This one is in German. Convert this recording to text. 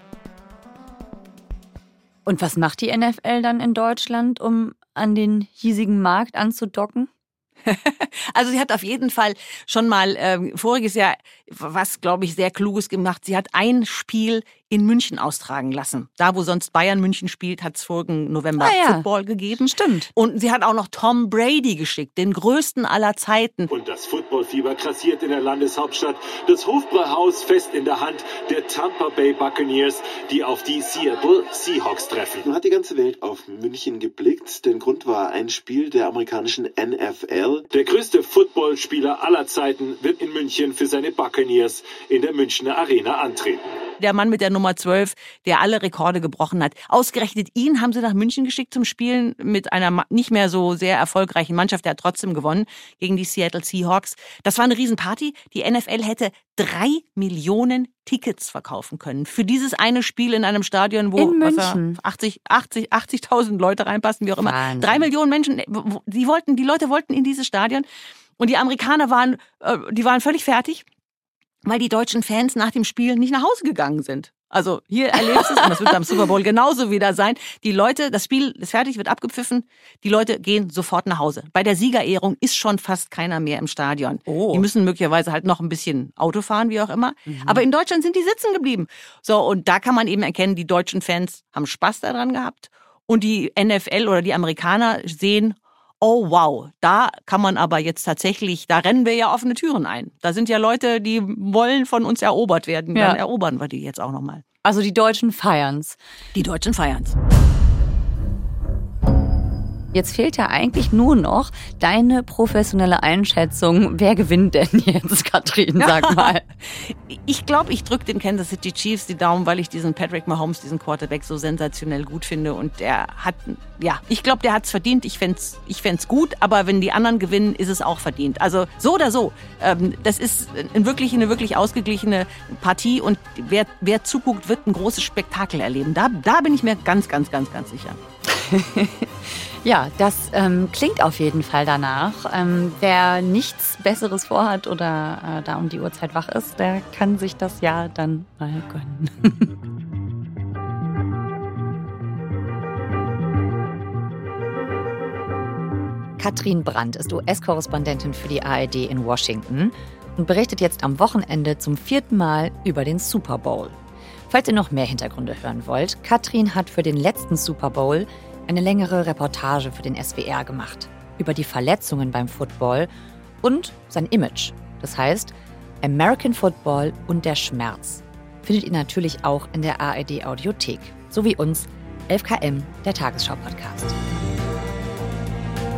Und was macht die NFL dann in Deutschland, um an den hiesigen Markt anzudocken? also sie hat auf jeden Fall schon mal äh, voriges Jahr was, glaube ich, sehr Kluges gemacht. Sie hat ein Spiel in München austragen lassen. Da, wo sonst Bayern München spielt, hat es vorigen November ah, ja. Football gegeben. Stimmt. Und sie hat auch noch Tom Brady geschickt, den größten aller Zeiten. Und das Footballfieber grassiert in der Landeshauptstadt. Das Hofbräuhaus fest in der Hand der Tampa Bay Buccaneers, die auf die Seattle Seahawks treffen. Nun hat die ganze Welt auf München geblickt. Der Grund war ein Spiel der amerikanischen NFL. Der größte Footballspieler aller Zeiten wird in München für seine Buccaneers in der Münchner Arena antreten der Mann mit der Nummer 12, der alle Rekorde gebrochen hat. Ausgerechnet ihn haben sie nach München geschickt zum Spielen mit einer nicht mehr so sehr erfolgreichen Mannschaft. Der hat trotzdem gewonnen gegen die Seattle Seahawks. Das war eine Riesenparty. Die NFL hätte drei Millionen Tickets verkaufen können. Für dieses eine Spiel in einem Stadion, wo in 80, 80, 80.000 Leute reinpassen, wie auch immer. Wahnsinn. Drei Millionen Menschen, die wollten, die Leute wollten in dieses Stadion. Und die Amerikaner waren, äh, die waren völlig fertig weil die deutschen Fans nach dem Spiel nicht nach Hause gegangen sind. Also hier erlebst du es, und das wird beim Super Bowl genauso wieder sein. Die Leute, das Spiel ist fertig, wird abgepfiffen, die Leute gehen sofort nach Hause. Bei der Siegerehrung ist schon fast keiner mehr im Stadion. Oh. Die müssen möglicherweise halt noch ein bisschen Auto fahren, wie auch immer. Mhm. Aber in Deutschland sind die sitzen geblieben. So, und da kann man eben erkennen, die deutschen Fans haben Spaß daran gehabt. Und die NFL oder die Amerikaner sehen, oh wow, da kann man aber jetzt tatsächlich, da rennen wir ja offene Türen ein. Da sind ja Leute, die wollen von uns erobert werden. Ja. Dann erobern wir die jetzt auch nochmal. Also die Deutschen feiern's. Die Deutschen feiern's. Jetzt fehlt ja eigentlich nur noch deine professionelle Einschätzung. Wer gewinnt denn jetzt, Katrin? Sag mal. ich glaube, ich drücke den Kansas City Chiefs die Daumen, weil ich diesen Patrick Mahomes, diesen Quarterback, so sensationell gut finde. Und er hat, ja, ich glaube, der hat es verdient. Ich fände es ich fänd's gut, aber wenn die anderen gewinnen, ist es auch verdient. Also so oder so. Ähm, das ist ein wirklich, eine wirklich ausgeglichene Partie und wer, wer zuguckt, wird ein großes Spektakel erleben. Da, da bin ich mir ganz, ganz, ganz, ganz sicher. Ja, das ähm, klingt auf jeden Fall danach. Ähm, wer nichts Besseres vorhat oder äh, da um die Uhrzeit wach ist, der kann sich das ja dann mal gönnen. Katrin Brandt ist US-Korrespondentin für die ARD in Washington und berichtet jetzt am Wochenende zum vierten Mal über den Super Bowl. Falls ihr noch mehr Hintergründe hören wollt, Katrin hat für den letzten Super Bowl eine längere Reportage für den SWR gemacht über die Verletzungen beim Football und sein Image. Das heißt, American Football und der Schmerz findet ihr natürlich auch in der ARD Audiothek, sowie uns 11KM, der Tagesschau-Podcast.